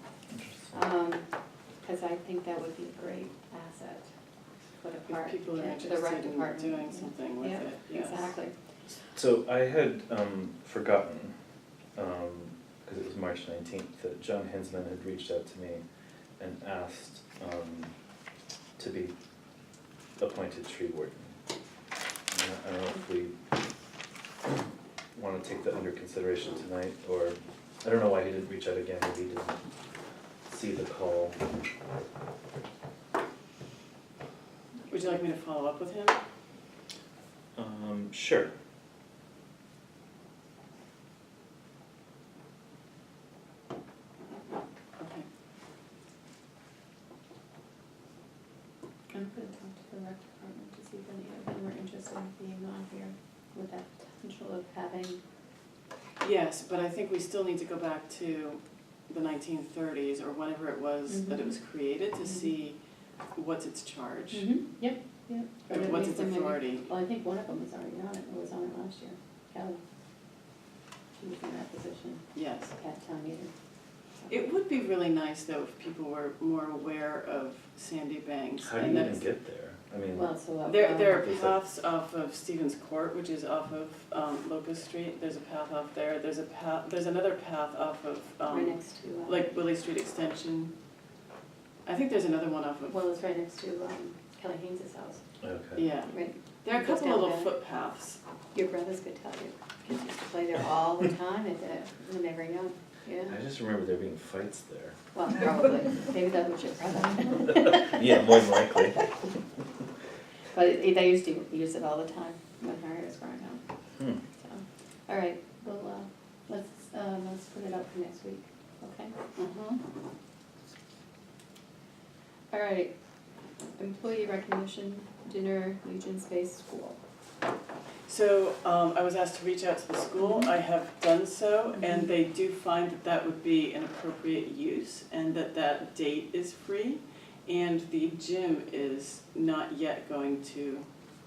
Because I think that would be a great asset for the If park, people are yeah, to the rec interested in department. doing something with Yeah, it, yes. Exactly. So I had um, forgotten, because it was March 19th, that John Hinsman had reached out to me and asked um, to be appointed tree warden. And I don't know if we want to take that under consideration tonight, or, I don't know why he didn't reach out again, maybe he didn't see the call. Would you like me to follow up with him? Um, Sure. Okay. I'm going to talk to the rec department to see if any of them are interested in being on here with that potential of having, Yes, but I think we still need to go back to the nineteen thirties or whenever it was that it was created to Mhm. see what's its charge Mm-hmm, yep, yep. Or and at what's least its somebody- authority. Well, I think one of them is already on it, or was on it last year, Kelly. She was in that position Yes. at town meeting. It would be really nice though if people were more aware of Sandy Banks How do and you even that's. get there? I mean, Well, so. uh, There, there are Is that- paths off of Stevens Court, which is off of um, Locust Street, there's a path off there, there's a path, there's another path off of, Right um, next to. uh, like Willie Street Extension. I think there's another one off of, Well, it's right next to um, Kelly Haynes's house, okay. yeah, right? there are a It goes couple down little there. footpaths. Your brothers could tell you, kids used to play there all the time at the, when they were young, yeah. I just remember there being fights there. Well, probably, maybe that was your brother. Yeah, more than likely. But it- they used to use it all the time when Harry was growing up, Hmm. so. All right, well, uh, let's, uh, let's put it up for next week, okay? Mhm. All right, employee recognition dinner, Legion Space School. So um, I was asked to reach out to the school. I have done so, and they do find that that would be an appropriate use, and that that date is free, and the gym is not yet going to